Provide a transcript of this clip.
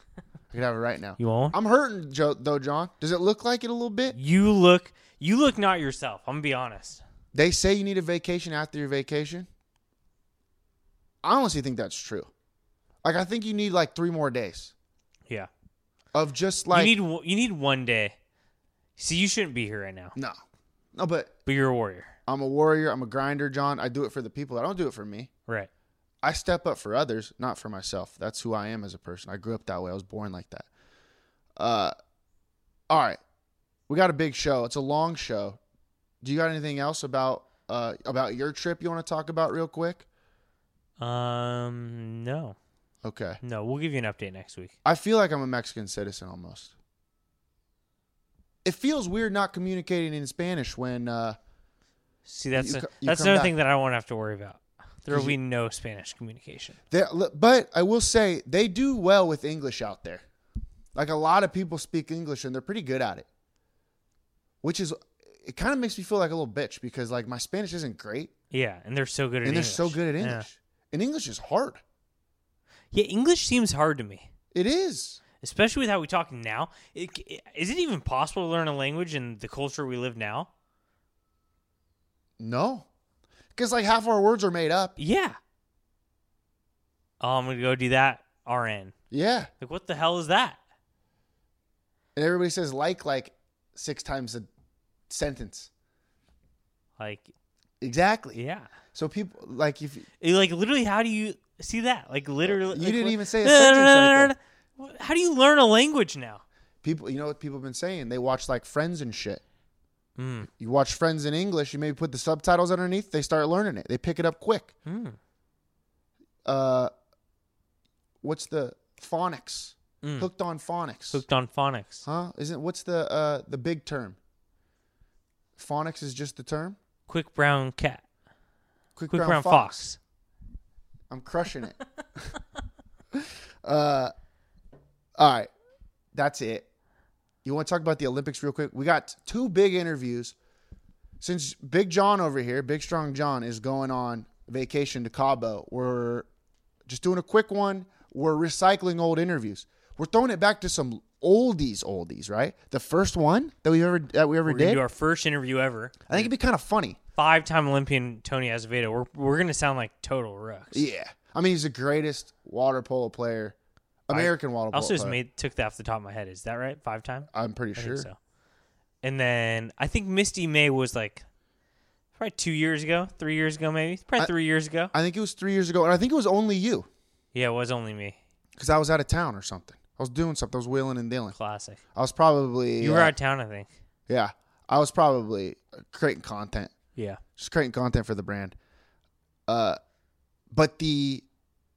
I could have it right now. You won't? I'm hurting Joe, though, John. Does it look like it a little bit? You look, you look not yourself. I'm gonna be honest. they say you need a vacation after your vacation. I honestly think that's true. Like I think you need like three more days Yeah, of just like you need one- you need one day. See, you shouldn't be here right now, no, no. But but you're a warrior, I'm a warrior. I'm a grinder, John. I do it for the people. I don't do it for me. right? I step up for others, not for myself. That's who I am as a person. I grew up that way. I was born like that. Uh, all right, we got a big show. It's a long show. Do you got anything else about uh about your trip you want to talk about real quick? Um, no, Okay. no, we'll give you an update next week. I feel like I'm a Mexican citizen almost. It feels weird not communicating in Spanish when uh, See, that's You a- co- you that's come another back. thing that I won't have to worry about. There will you- be no Spanish communication. they, but I will say they do well with English out there. Like a lot of people speak English and they're pretty good at it. Which is it kind of makes me feel like a little bitch because like my Spanish isn't great Yeah, and they're so good at and they're English. so good at Yeah. English. And English is hard. yeah, English seems hard to me. It is. especially with how we talk now. It, it, is it even possible to learn a language in the culture we live now? No. Cuz like half our words are made up. Yeah. Oh, I'm gonna go do that. RN. Yeah. Like, what the hell is that? And everybody says like like six times a sentence. Like, Exactly. yeah. So people like if It- like, literally, how do you see that? Like, literally, You like, didn't what- even say a sentence What- How do you learn a language now? people, you know what people have been saying? They watch like Friends and shit. Hmm. You watch Friends in English. You maybe put the subtitles underneath. They start learning it. They pick it up quick. Hmm. Uh, what's the phonics? Hooked on phonics. Hmm. Hooked on phonics. Huh? Isn't what's the uh the big term? Phonics is just the term. Quick brown cat. Quick, Quick round brown, fox. I'm crushing it. uh, all right, that's it. You want to talk about the Olympics real quick? We got two big interviews. Since Big John over here, Big Strong John, is going on vacation to Cabo, we're just doing a quick one. We're recycling old interviews. We're throwing it back to some oldies, oldies, right? The first one that we ever that we ever We're gonna did. do our first interview ever. I think it'd be kind of funny. Five-time Olympian Tony Azevedo. We're we're gonna sound like total rooks. Yeah, I mean he's the greatest water polo player, American water I polo. also just player. made took that off the top of my head. Is that right? Five time? I'm pretty I Uh, sure. think so. And then I think Misty May was like probably two years ago, three years ago, maybe probably I- three years ago. I think it was three years ago, and I think it was only you yeah, it was only me. because I was out of town or something. I was doing something. I was wheeling and dealing. Classic. I was probably You uh, were out of town, I think. Yeah, I was probably creating content, Yeah. just creating content for the brand. Uh, but the